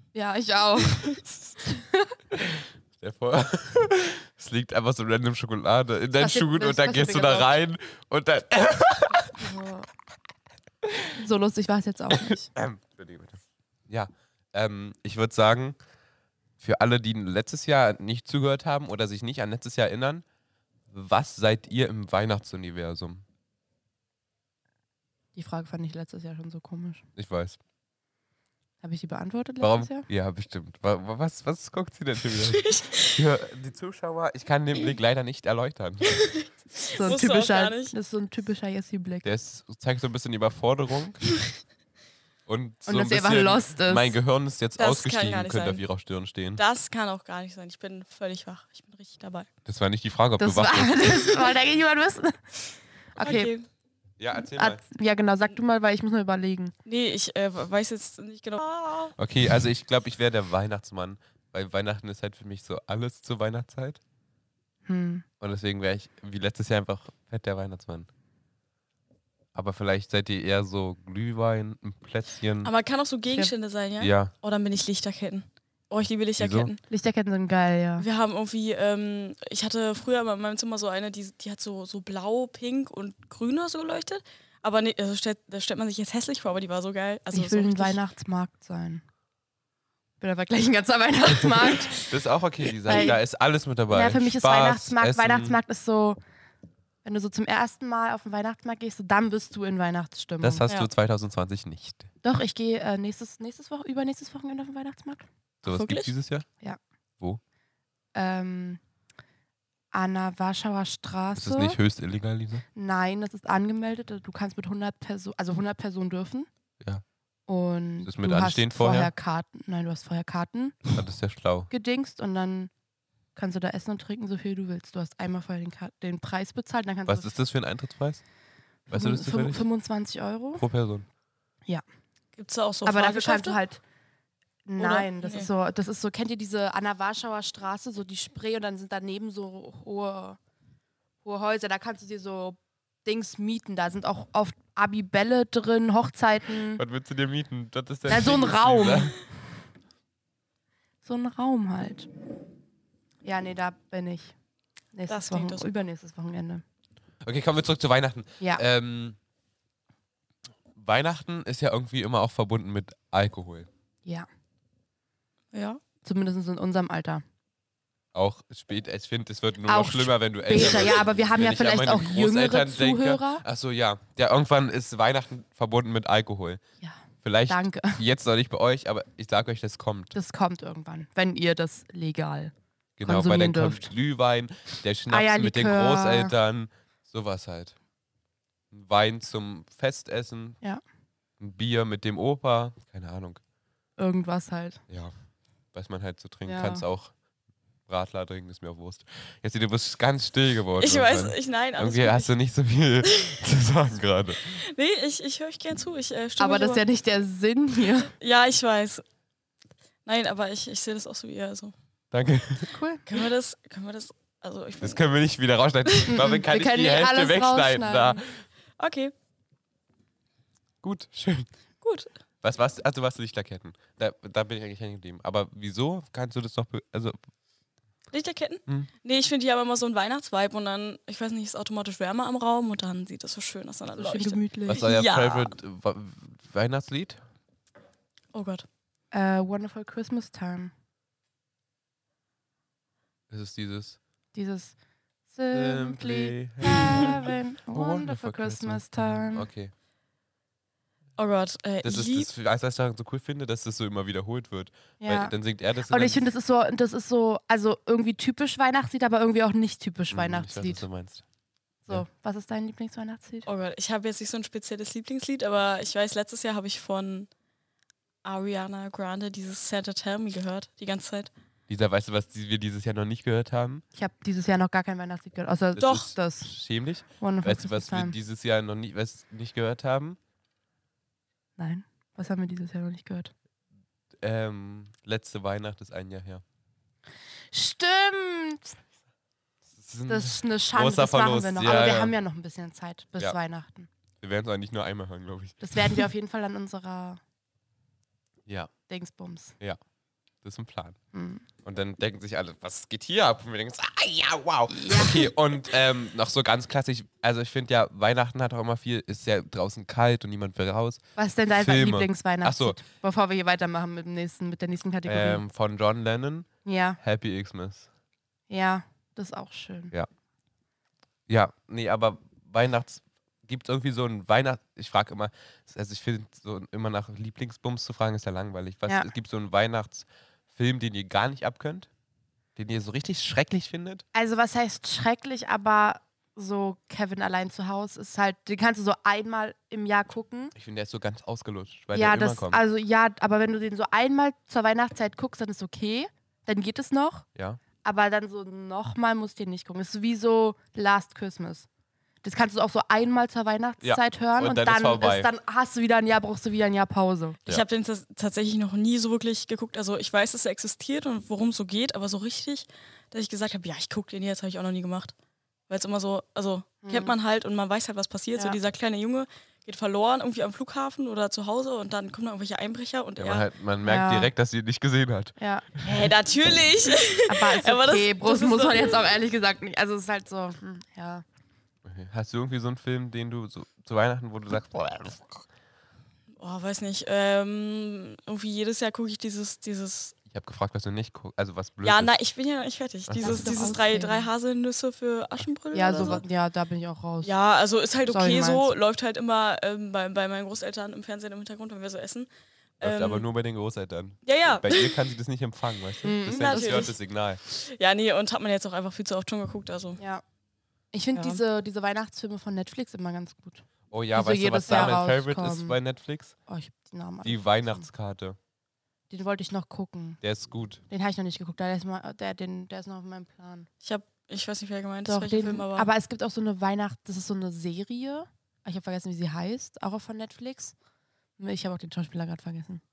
Ja, ich auch. Stell dir vor, es liegt einfach so random Schokolade in deinen Passiert- Schuhen das und dann passiert gehst du mir da genau. rein und dann. So. So lustig war es jetzt auch nicht. Ähm, Entschuldigung, bitte. Ja, ähm, ich würde sagen, für alle, die letztes Jahr nicht zugehört haben oder sich nicht an letztes Jahr erinnern, was seid ihr im Weihnachtsuniversum? Die Frage fand ich letztes Jahr schon so komisch. Ich weiß. Habe ich die beantwortet Warum? letztes Jahr? Ja, bestimmt. Wa- wa- Was, was guckt sie denn schon wieder? Für die Zuschauer, ich kann den Blick leider nicht erläutern. So ein Wusste auch typischer, gar das nicht. ist so ein typischer Jessie-Blick. Der ist, zeigt so ein bisschen Überforderung. Und, so ein Und dass er einfach bisschen, lost ist. Mein Gehirn ist jetzt Das kann ausgestiegen, gar nicht könnte auf sein. ihrer Stirn stehen. Das kann auch gar nicht sein. Ich bin völlig wach. Ich bin richtig dabei. Das war nicht die Frage, ob Das du war, wach bist. das wollte eigentlich jemand wissen. Okay. Ja, erzähl mal. Arzt- Ja, genau, sag du mal, weil ich muss mir überlegen. Nee, ich äh, weiß jetzt nicht genau. Ah. Okay, also ich glaube, ich wäre der Weihnachtsmann, weil Weihnachten ist halt für mich so alles zur Weihnachtszeit. Hm. Und deswegen wäre ich wie letztes Jahr einfach fett der Weihnachtsmann. Aber vielleicht seid ihr eher so Glühwein, ein Plätzchen. Aber kann auch so Gegenstände sein, ja? ja. Oh, dann bin ich Lichterketten. Oh, ich liebe Lichterketten. Lichterketten sind geil, ja. Wir haben irgendwie, ähm, ich hatte früher immer in meinem Zimmer so eine, die, die hat so, so blau, pink und grün oder so geleuchtet. Aber nee, also stellt, das stellt man sich jetzt hässlich vor, aber die war so geil. Also ich so will ein richtig- Weihnachtsmarkt sein. Bin aber gleich ein ganzer Weihnachtsmarkt. Das ist auch okay, Lisa. Äh, Weil- da ist alles mit dabei. ja, für mich ist Spaß, Weihnachtsmarkt, Essen. Weihnachtsmarkt ist so, wenn du so zum ersten Mal auf den Weihnachtsmarkt gehst, so, dann bist du in Weihnachtsstimmung. Das hast Ja. du 2020 nicht. Doch, ich gehe äh, nächstes, nächstes Woche, übernächstes Wochenende auf den Weihnachtsmarkt. So was Wirklich? gibt dieses Jahr? Ähm, an der Warschauer Straße. Ist das nicht höchst illegal, Lisa? Nein, das ist angemeldet. Du kannst mit 100 Personen, also 100 Personen dürfen. Ja. Und Ist das mit du anstehen hast vorher? Karten. Nein, du hast vorher Karten Ah, das ist ja schlau. gedingst und dann kannst du da essen und trinken, so viel du willst. Du hast einmal vorher den, Ka- den Preis bezahlt, dann kannst Was du ist das für ein Eintrittspreis? Weißt du das also fünf- zufällig? 25 Euro. Pro Person. Gibt's da auch so Aber dafür kannst Fahrgeschäfte? du halt. Nein, das Nee. ist so, das ist so, kennt ihr diese Anna Warschauer Straße, so die Spree und dann sind daneben so hohe, hohe Häuser, da kannst du dir so Dings mieten, da sind auch oft Abibälle drin, Hochzeiten. Was willst du dir mieten? Das ist Hm. Na, so ein Raum. So ein Raum halt. Ja, nee, da bin ich. Nächstes Das klingt Wochenende. doch super. Übernächstes Wochenende. Okay, kommen wir zurück zu Weihnachten. Ja. Ähm, Weihnachten ist ja irgendwie immer auch verbunden mit Alkohol. Ja. Ja. halt- Zumindest in unserem Alter. Auch spät, ich finde, es wird nur noch Auch schlimmer, wenn du älter später, bist. ja, aber wir haben Wenn ja ich an vielleicht meine auch jüngere Großeltern denke- Zuhörer. Ach so, ja. Ja, irgendwann ist Weihnachten verbunden mit Alkohol. Ja, Vielleicht danke. jetzt noch nicht bei euch, aber ich sage euch, das kommt. Das kommt irgendwann, wenn ihr das legal. Genau, weil dann konsumieren kommt dürft. Glühwein, der Schnaps mit den Eierlikör. Großeltern, sowas halt. Ein Wein zum Festessen. Ja. Ein Bier mit dem Opa. Keine Ahnung. Irgendwas halt. Ja, was man halt so trinken Ja. Kannst auch Radler trinken, ist mir auch Wurst. Jetzt, du bist ganz still geworden. Ich weiß, irgendwann. ich nein, alles Irgendwie gut. hast du nicht so viel zu sagen gerade. Nee, ich, ich höre euch gern zu. Ich, äh, stimme Aber euch das ist ja nicht der Sinn hier. Ja, ich weiß. Nein, aber ich, ich sehe das auch so wie ihr. Also. Danke. Cool. Können wir das, können wir das, also ich Das können wir nicht wieder rausschneiden. Ich glaube, kann wir ich können die eh Hälfte alles wegschneiden. Da. rausschneiden. Okay, Gut, schön. gut. Was warst du? Also warst du Lichterketten. Da, da bin ich eigentlich hängen geblieben. Aber wieso kannst du das noch. be- Also, Lichterketten? Mhm. Nee, ich finde, die haben immer so einen Weihnachtsvibe und dann, ich weiß nicht, ist automatisch wärmer am Raum und dann sieht das so schön aus. Dann alle Schön leuchtet. gemütlich. was ist euer Ja. Favorite äh, Wa- Weihnachtslied? Oh Gott. Äh, wonderful Christmas Time. Ist es dieses. Dieses Simply Simply having a wonderful Christmas time. Okay. Oh Gott. Äh, Das lieb- ist das, was ich daran so cool finde, dass das so immer wiederholt wird. Ja. Weil dann singt er das. Und dann- Hm, ich finde, das ist so, das ist so, also irgendwie typisch Weihnachtslied, aber irgendwie auch nicht Mhm, typisch Ich weiß, was Weihnachtslied. du meinst. ja. So, was ist dein Lieblingsweihnachtslied? Oh Gott, ich habe jetzt nicht so ein spezielles Lieblingslied, aber ich weiß, letztes Jahr habe ich von Ariana Grande dieses Santa Tell Me gehört, die ganze Zeit. Lisa, weißt du, was die, wir dieses Jahr noch nicht gehört haben? Ich habe dieses Jahr noch gar kein Weihnachtslied gehört, außer Das doch ist- das Schämlich. Wonderful Weißt du, Christmas was wir Time. dieses Jahr noch nie, was nicht gehört haben? Nein, was haben wir dieses Jahr noch nicht gehört? Ähm, letzte Weihnacht ist ein Jahr her. Stimmt! Das ist ein- Das ist eine Schande, Mhm. Großer das machen wir Verlust, noch. ja, Aber wir ja. haben ja noch ein bisschen Zeit bis Ja. Weihnachten. wir werden es eigentlich nur einmal hören, glaube ich. Das werden wir auf jeden Fall an unserer Ja, Dingsbums. das ist ein Plan. Hm. Und dann denken sich alle, was geht hier ab? Und wir denken, so, ah ja, wow. Okay, und ähm, noch so ganz klassisch, also ich finde ja, Weihnachten hat auch immer viel, ist ja draußen kalt und niemand will raus. Was ist denn dein Filme. Lieblingsweihnachtslied? Bevor wir hier weitermachen mit, dem nächsten, mit der nächsten Kategorie. Ähm, von John Lennon, ja, Happy Xmas. ja, das ist auch schön. Ja, nee, aber Weihnachts. Gibt es irgendwie so ein Weihnachts. Ich frage immer, also ich finde, so immer nach Lieblingsbums zu fragen, ist ja langweilig. Was, Ja. Es gibt so einen Weihnachtsfilm, den ihr gar nicht abkönnt? Den ihr so richtig schrecklich findet? Also, was heißt schrecklich, aber so Kevin allein zu Hause ist halt, den kannst du so einmal im Jahr gucken. Ich finde, der ist so ganz ausgelutscht, weil ja, der immer das, kommt. also ja, aber wenn du den so einmal zur Weihnachtszeit guckst, dann ist okay, dann geht es noch. Ja. Aber dann so nochmal musst du den nicht gucken. Das ist wie so Last Christmas. Das kannst du auch so einmal zur Weihnachtszeit hören und und, dann dann, ist vorbei. dann hast du wieder ein Jahr, brauchst du wieder ein Jahr Pause. Ich Ja. habe den tats- tatsächlich noch nie so wirklich geguckt. Also ich weiß, dass er existiert und worum es so geht, aber so richtig, dass ich gesagt habe, ja, ich gucke den jetzt, habe ich auch noch nie gemacht. Weil es immer so, also kennt man halt und man weiß halt, was passiert. So Ja. dieser kleine Junge geht verloren irgendwie am Flughafen oder zu Hause und dann kommen da irgendwelche Einbrecher und Ja, er, man, halt, man merkt Ja. direkt, dass sie ihn nicht gesehen hat. Ja. hey, natürlich! Aber ist Aber das- okay, das Brust ist muss so- man jetzt auch ehrlich gesagt nicht. Also es ist halt so, hm, ja. Okay. Hast du irgendwie so einen Film, den du so, zu Weihnachten, wo du sagst, boah, oh, weiß nicht. Ähm, irgendwie jedes Jahr gucke ich dieses, dieses. ich habe gefragt, was du nicht guckst, also was blöd Ja, ist. nein, ich bin ja noch nicht fertig. Ach, Dieses, lass doch dieses drei, ausreden. drei Haselnüsse für Aschenbrille. Ja, oder so, so. wa- ja, da bin ich auch raus. Ja, also ist halt Sorry, okay so. meins. Läuft halt immer ähm, bei, bei meinen Großeltern im Fernsehen im Hintergrund, wenn wir so essen. Läuft Ähm, aber nur bei den Großeltern. Ja, ja. Bei ihr kann sie das nicht empfangen, weißt du? Mhm, Das ist ja das natürlich. hörte Signal. Ja, nee, und hat man jetzt auch einfach viel zu oft schon geguckt. Also. Ja. Ich finde Ja. diese, diese Weihnachtsfilme von Netflix immer ganz gut. Oh ja, Die so weißt du, jedes was da Jahr mein Favorite ist rauskommen. bei Netflix? Oh, ich hab die Namen alle Die vergessen. Weihnachtskarte. Den wollte ich noch gucken. Der ist gut. Den habe ich noch nicht geguckt. Der ist, mal, der, den, der ist noch auf meinem Plan. Ich habe, ich weiß nicht, wer gemeint ist, Doch, welcher den, Film, aber, aber. es gibt auch so eine Weihnacht, das ist so eine Serie. Ich habe vergessen, wie sie heißt, auch von Netflix. Ich habe auch den Schauspieler gerade vergessen.